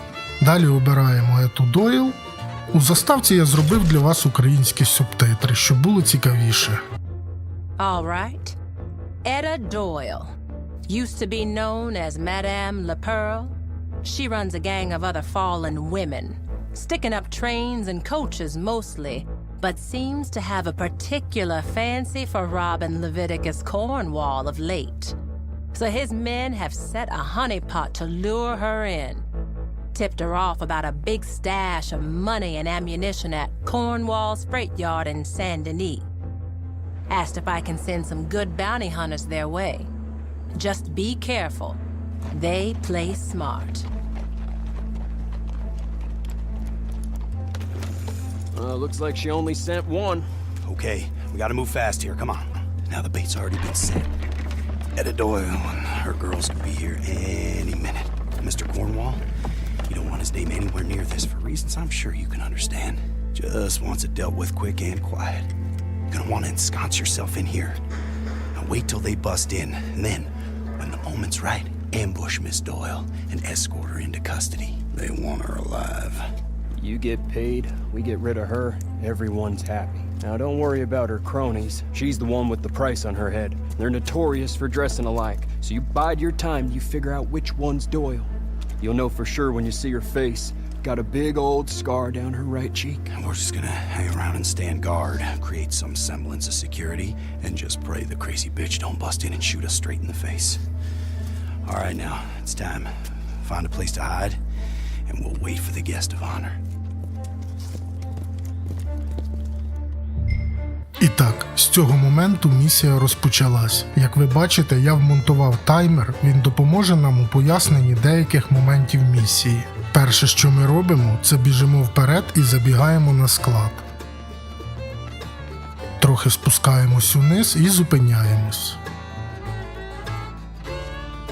Далі обираємо Ету Дойл. У заставці я зробив для вас українські субтитри, щоб було цікавіше. All right. Etta Doyle. Used to be known as Madame Pearl. She runs a gang of other fallen women, sticking up trains and coaches mostly, but seems to have a particular fancy for robbing Leviticus Cornwall of late. So his men have set a honeypot to lure her in. Tipped her off about a big stash of money and ammunition at Cornwall's freight yard in Saint Denis asked if I can send some good bounty hunters their way. Just be careful. They play smart. Uh, looks like she only sent one. Okay, we gotta move fast here. Come on. Now the bait's already been set. Etta Doyle and her girls could be here any minute. Mr. Cornwall, you don't want his name anywhere near this for reasons I'm sure you can understand. Just wants it dealt with quick and quiet. You're gonna want to ensconce yourself in here. Now wait till they bust in, and then, when the moment's right, ambush Miss Doyle and escort her into custody. They want her alive. You get paid, we get rid of her, everyone's happy. Now don't worry about her cronies. She's the one with the price on her head. They're notorious for dressing alike, so you bide your time you figure out which one's Doyle. You'll know for sure when you see her face. Got a big old scar down her right cheek. We're just gonna hang around and stand guard, create some semblance of security, and just pray the crazy bitch don't bust in and shoot us straight in the face. All right, now it's time. Find a place to hide, and we'll wait for the guest of honor. І так, з цього моменту місія розпочалась. Як ви бачите, я вмонтував таймер, він допоможе нам у поясненні деяких моментів місії. Перше, що ми робимо, це біжимо вперед і забігаємо на склад. Трохи спускаємось униз і зупиняємось.